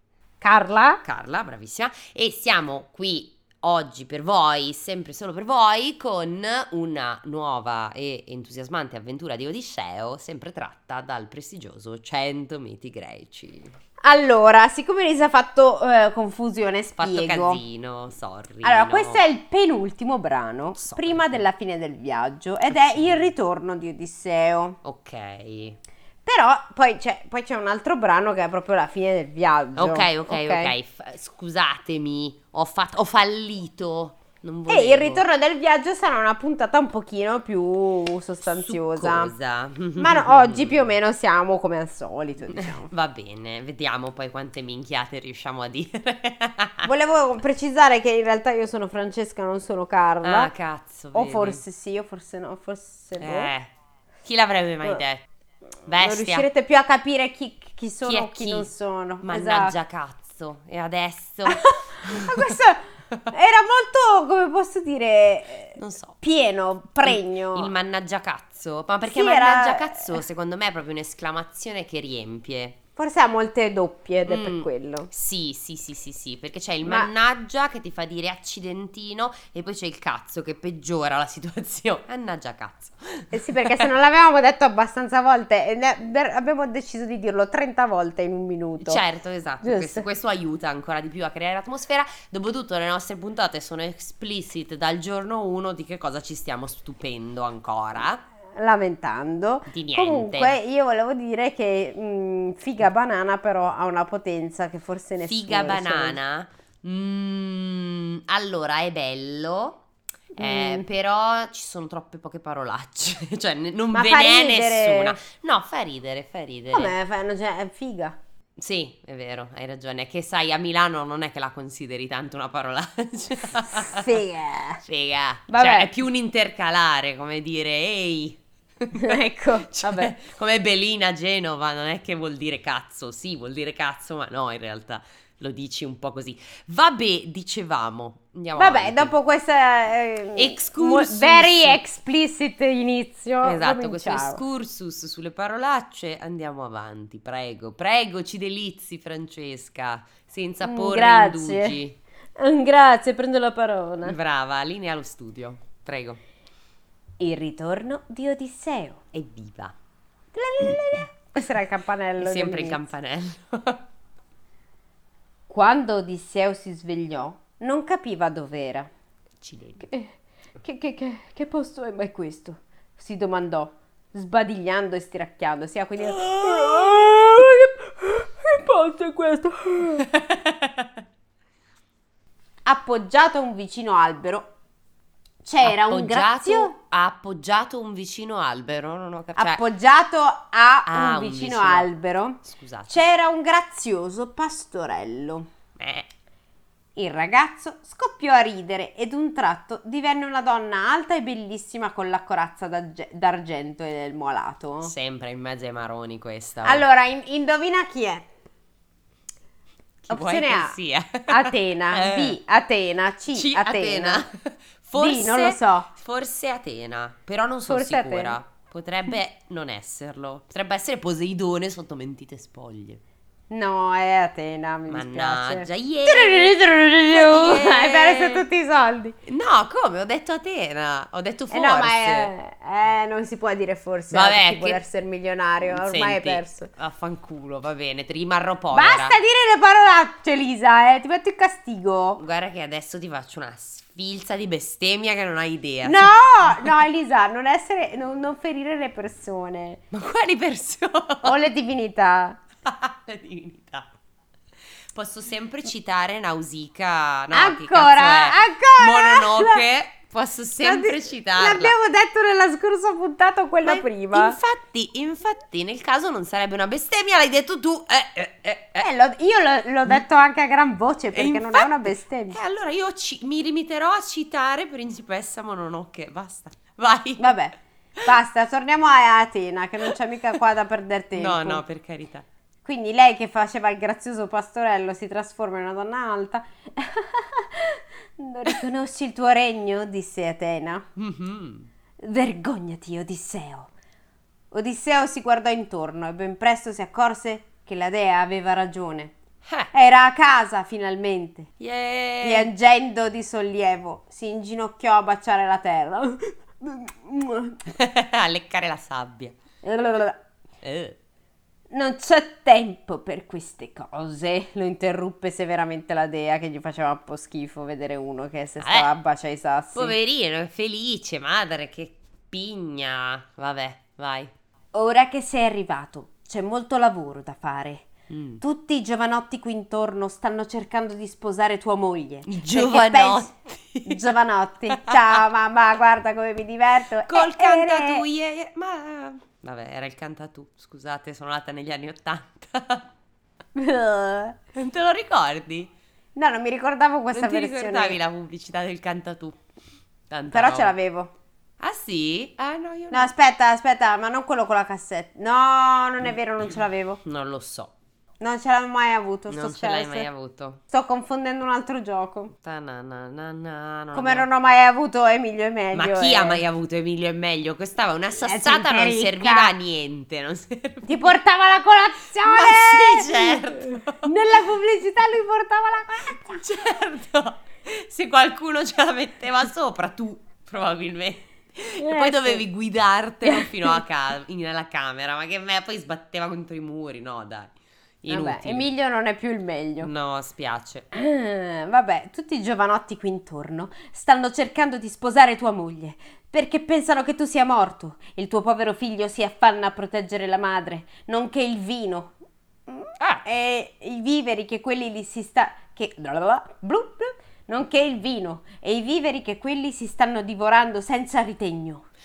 Carla? Carla, bravissima, e siamo qui oggi per voi, sempre solo per voi, con una nuova e entusiasmante avventura di Odisseo, sempre tratta dal prestigioso 100 miti greci. Allora, siccome Elisa ha fatto eh, confusione, Fatto spiego. casino, sorry. Allora, no. questo è il penultimo brano, So. prima della fine del viaggio, ed è il ritorno di Odisseo. Ok, Però poi c'è, poi c'è un altro brano che è proprio la fine del viaggio. ok, ok, ok, F- scusatemi, ho, fatto- ho fallito. Non volevo. E il ritorno del viaggio sarà una puntata un pochino più sostanziosa. Succosa. Ma no, oggi più o meno siamo come al solito, diciamo. Va bene, vediamo poi quante minchiate riusciamo a dire. Volevo precisare che in realtà io sono Francesca, non sono Carla. Ah, cazzo. o vedi. forse sì, o forse no, forse no. Eh, chi l'avrebbe mai Eh. detto? Non Bestia. riuscirete più a capire chi, chi sono Chi è o chi, chi? non sono. Mannaggia Esatto. cazzo. E adesso? Ma questo era molto, come posso dire, Non so. pieno, pregno. Il, il mannaggia cazzo. Ma perché Sì, era- mannaggia cazzo secondo me è proprio un'esclamazione che riempie. Forse ha molte doppie ed è per Mm. quello. Sì, sì, sì, sì, sì, perché c'è il Ma- mannaggia che ti fa dire accidentino e poi c'è il cazzo che peggiora la situazione. Mannaggia cazzo. Eh sì, perché se non l'avevamo detto abbastanza volte, e ne- ber- abbiamo deciso di dirlo 30 volte in un minuto. Certo, esatto, Giusto. questo, questo aiuta ancora di più a creare atmosfera. Dopotutto le nostre puntate sono explicit dal giorno 1 di che cosa ci stiamo stupendo ancora. Lamentando. Di niente. Comunque, io volevo dire che mh, figa banana però ha una potenza che forse nessuno... Figa banana. Mm, allora, è bello. eh, Mm. però ci sono troppe poche parolacce, cioè ne- non Ma ve fa ne è ridere. nessuna. No, fa ridere, fa ridere. Come? Fa- non c'è- è figa. Sì, è vero, hai ragione. È Che sai, a Milano non è che la consideri tanto una parolaccia. Figa. Figa. Vabbè. Cioè, è più un intercalare, come dire ehi. ecco, Cioè, vabbè. Come Belina Genova, non è che vuol dire cazzo. Sì, vuol dire cazzo, ma no, in realtà lo dici un po' così. Vabbè, dicevamo. Andiamo Vabbè, avanti. dopo questa eh, Excursus. mo- very explicit inizio, Esatto, questo cominciamo. excursus sulle parolacce, andiamo avanti, prego, prego, ci delizi Francesca, senza Mm, porre grazie. indugi. Mm, Grazie, prendo la parola. Brava, linea allo studio, prego. Il ritorno di Odisseo. Evviva. Questo era il campanello. Sempre il dell'inizio. campanello. Quando Odisseo si svegliò, non capiva dov'era. Accidenti. Che, che, che, che- che posto è mai questo? Si domandò, sbadigliando e stiracchiandosi. Ah, quindi... che posto è questo? appoggiato a un vicino albero c'era un grazioso Ha appoggiato un vicino albero, non ho cioè, capito. appoggiato Cioè, a Ah, un un vicino vicino. albero Scusate. c'era un grazioso pastorello Eh, il ragazzo scoppiò a ridere ed un tratto divenne una donna alta e bellissima con la corazza d'arge- d'argento e il molato sempre in mezzo ai maroni questa. oh. allora in- indovina chi è Chi vuoi opzione che A. sia? Eh. Atena B Atena C, C, Atena, Forse, D, non lo so Forse Atena, però non sono Forse sicura. Atena. Potrebbe non esserlo. Potrebbe essere Poseidone sotto mentite spoglie. No, è Atena, mi Mannaggia, dispiace. yeah. Hai perso tutti i soldi. No, come? Ho detto Atena. Ho detto Eh forse. no, ma è- eh, non si può dire forse Vabbè, a chi vuole che- essere milionario, ormai hai Senti, perso. Affanculo, va bene, ti rimarrò povera. Basta dire le parolacce, Elisa, eh, ti metto in castigo. Guarda che adesso ti faccio una sfilza di bestemmia che non hai idea. No, no, Elisa, non essere non, non ferire le persone Ma quali persone? o le divinità. La divinità. Posso sempre citare Nausica. No, che cazzo Ancora, è? ancora? Mononoke. Posso sempre La di- citarla. L'abbiamo detto nella scorsa puntata o quella Ma prima. Infatti, infatti, nel caso non sarebbe una bestemmia, l'hai detto tu. Eh, eh, eh, eh. Eh, l'ho- io l'ho, l'ho detto anche a gran voce perché E non è una infatti- bestemmia. Eh, allora io ci- mi limiterò a citare Principessa Mononoke. Basta. Vai. Vabbè. Basta, torniamo a Atena, che non c'è mica qua da perdere tempo. No, no, per carità. Quindi lei che faceva il grazioso pastorello si trasforma in una donna alta. non riconosci il tuo regno? disse Atena. Mhm. Vergognati, Odisseo. Odisseo si guardò intorno e ben presto si accorse che la dea aveva ragione. Eh. Era a casa finalmente. Yeah. Piangendo di sollievo, si inginocchiò a baciare la terra. a leccare la sabbia. Eh. Non c'è tempo per queste cose, lo interruppe severamente la dea che gli faceva un po' schifo vedere uno che se Eh. stava a baciare i sassi. Poverino, è felice, madre, che pigna. Vabbè, vai. Ora che sei arrivato, c'è molto lavoro da fare. Mm. Tutti i giovanotti qui intorno stanno cercando di sposare tua moglie. perché pens- Giovanotti. Giovanotti. Ciao mamma, guarda come mi diverto. Col Eh, eh, eh. cantatui. eh, Ma... Vabbè, era il cantatù. Scusate, sono nata negli anni Ottanta. non te lo ricordi? eh. No, non mi ricordavo questa non ti versione. ricordavi la pubblicità del cantatù? Tanta Però roba. ce l'avevo. Ah sì? Ah no, io no. No, aspetta, aspetta, ma non quello con la cassetta. No, non è vero, non ce l'avevo. Non lo so. Non ce l'avevo mai avuto. Sto, non ce l'hai scherzo. mai avuto. Sto confondendo un altro gioco. Ta-na-na-na-na, non Come abbiamo- non ho mai avuto Emilio e Meglio. Ah, Ma chi eh. ha mai avuto Emilio e meglio? Questa era una gente sassata, non ricca. serviva a niente. Non serviva. Ti portava la colazione! Ma sì, certo. Nella pubblicità lui portava la colazione. Certo, se qualcuno ce la metteva sopra, tu probabilmente. E Eh, poi sì. dovevi guidartelo fino a ca- in- alla camera, ma che me poi sbatteva contro i muri, no dai. Inutile. Vabbè, Emilio non è più il meglio. No, spiace. Ah, Vabbè, tutti i giovanotti qui intorno stanno cercando di sposare tua moglie perché pensano che tu sia morto. Il tuo povero figlio si affanna a proteggere la madre, nonché il vino Eh. Ah, e i viveri che quelli lì si sta che blu, blu, nonché il vino e i viveri che quelli si stanno divorando senza ritegno.